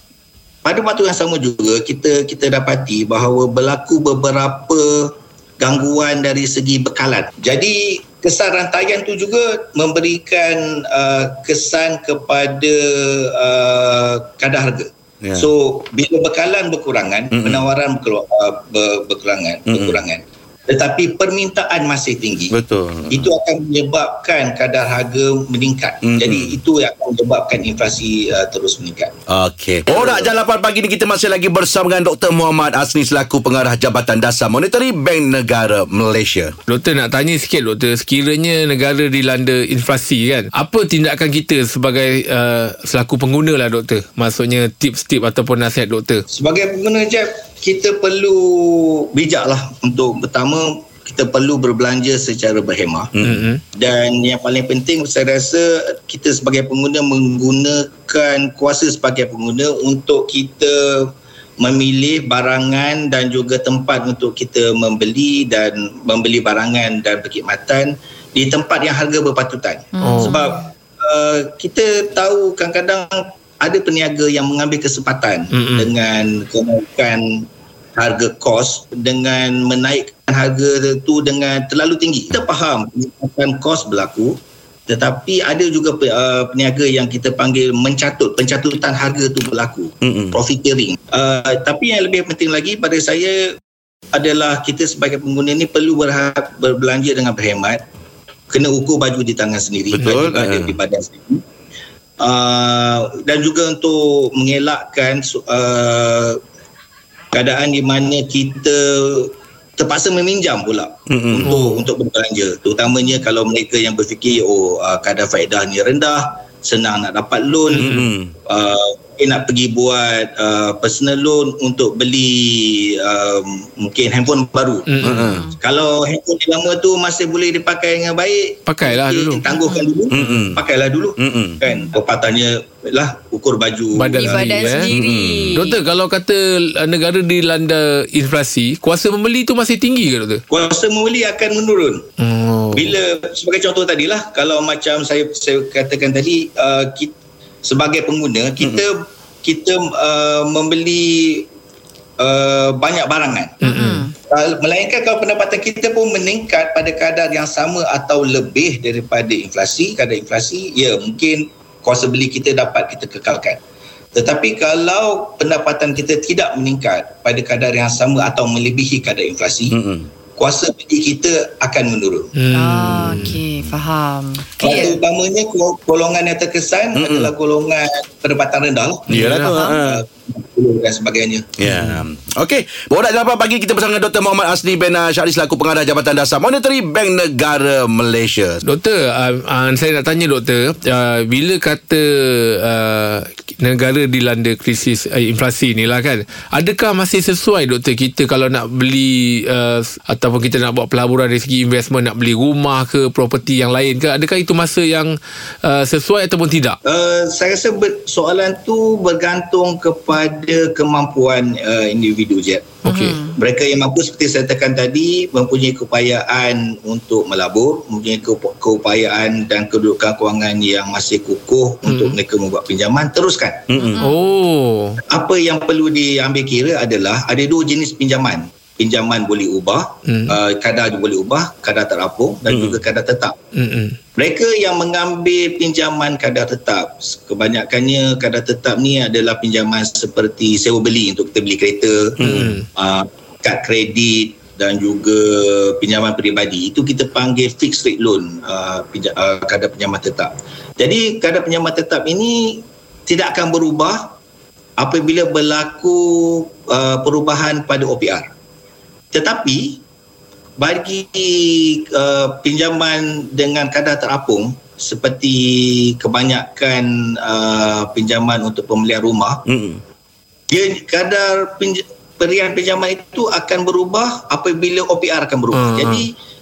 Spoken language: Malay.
pada waktu yang sama juga kita kita dapati bahawa berlaku beberapa gangguan dari segi bekalan. Jadi kesan rantaian tu juga memberikan uh, kesan kepada uh, kadar harga. Ya. So bila bekalan berkurangan, mm penawaran berkelu- uh, ber- berkurangan, Mm-mm. berkurangan. Tetapi permintaan masih tinggi Betul. itu akan menyebabkan kadar harga meningkat. Mm-mm. Mm-hmm. Jadi itu yang akan menyebabkan inflasi uh, terus meningkat. Okey. Borak Jam 8 pagi ni kita masih lagi bersama dengan Dr. Muhammad Asni selaku pengarah Jabatan Dasar Monetary Bank Negara Malaysia. Doktor nak tanya sikit doktor sekiranya negara dilanda inflasi kan apa tindakan kita sebagai uh, selaku pengguna lah doktor maksudnya tips-tips ataupun nasihat doktor Sebagai pengguna jeb, kita perlu bijaklah untuk pertama kita perlu berbelanja secara berhemah. Mm-mm. Dan yang paling penting saya rasa kita sebagai pengguna menggunakan kuasa sebagai pengguna untuk kita memilih barangan dan juga tempat untuk kita membeli dan membeli barangan dan perkhidmatan di tempat yang harga berpatutan. Oh. Sebab uh, kita tahu kadang-kadang ada peniaga yang mengambil kesempatan Mm-mm. dengan kenaikan harga kos dengan menaikkan harga itu dengan terlalu tinggi. Kita faham kenaikan kos berlaku tetapi ada juga pe- uh, peniaga yang kita panggil mencatut pencatutan harga itu berlaku Mm-mm. profiteering. Uh, tapi yang lebih penting lagi pada saya adalah kita sebagai pengguna ni perlu berha- berbelanja dengan berhemat kena ukur baju di tangan sendiri Betul. baju juga ada Ha. di badan sendiri uh, dan juga untuk mengelakkan su- uh, keadaan di mana kita terpaksa meminjam pula Mm-mm. untuk untuk berbelanja terutamanya kalau mereka yang berfikir oh uh, kadar faedah ni rendah senang nak dapat loan Mm-mm. uh, mungkin nak pergi buat uh, personal loan untuk beli um, mungkin handphone baru. Uh-huh. Mm-mm. Kalau handphone yang lama tu masih boleh dipakai dengan baik, Pakailah okey, dulu. Tangguhkan dulu. Mm-mm. Pakailah dulu. Mm-mm. Kan patahnya lah ukur baju. Badan uh, Ibadah sendiri, eh. sendiri. Doktor kalau kata uh, negara dilanda inflasi kuasa membeli tu masih tinggi ke doktor Kuasa membeli akan menurun. oh. Bila sebagai contoh tadilah kalau macam saya saya katakan tadi uh, kita, sebagai pengguna kita kita uh, membeli uh, banyak barangan. Mm-hmm. Melainkan kalau pendapatan kita pun meningkat pada kadar yang sama atau lebih daripada inflasi, kadar inflasi, ya mungkin kuasa beli kita dapat kita kekalkan. Tetapi kalau pendapatan kita tidak meningkat pada kadar yang sama atau melebihi kadar inflasi, Mm-mm. kuasa beli kita akan menurun. Ah, okey, faham. Faktor Clear. utamanya gol- golongan yang terkesan mm adalah golongan pendapatan rendah lah. Yalah tu. Ah, Ha. puluh dan sebagainya. Ya. Okey, borak jam 8 pagi kita bersama dengan Dr. Muhammad Asni bin ah, Syarif selaku pengarah Jabatan Dasar Monetary Bank Negara Malaysia. Doktor, uh, uh, saya nak tanya doktor, uh, bila kata uh, negara dilanda krisis uh, inflasi ni lah kan, adakah masih sesuai doktor kita kalau nak beli uh, ataupun kita nak buat pelaburan dari segi investment, nak beli rumah ke, properti yang lain ke, adakah itu masa yang uh, sesuai ataupun tidak? Uh, saya rasa ber- soalan tu bergantung kepada kemampuan uh, individu je. Okey. Mereka yang mampu seperti saya tekan tadi mempunyai keupayaan untuk melabur, mempunyai keup- keupayaan dan kedudukan kewangan yang masih kukuh untuk mereka membuat pinjaman teruskan. Mm-mm. Oh, apa yang perlu diambil kira adalah ada dua jenis pinjaman. Pinjaman boleh ubah, Hmm. hmm. uh, kadar boleh ubah, kadar terapung dan hmm. juga kadar tetap. Mm-mm. Mereka yang mengambil pinjaman kadar tetap, kebanyakannya kadar tetap ni adalah pinjaman seperti sewa beli untuk kita beli kereta, hmm. uh, kad kredit dan juga pinjaman peribadi. Itu kita panggil fixed rate loan, uh, pinja, uh, kadar pinjaman tetap. Jadi kadar pinjaman tetap ini tidak akan berubah apabila berlaku uh, perubahan pada OPR. Tetapi bagi uh, pinjaman dengan kadar terapung seperti Hmm. kebanyakan uh, pinjaman untuk pembelian rumah Mm-mm. dia kadar pinj- perian pinjaman itu akan berubah apabila OPR akan berubah. Hmm. Jadi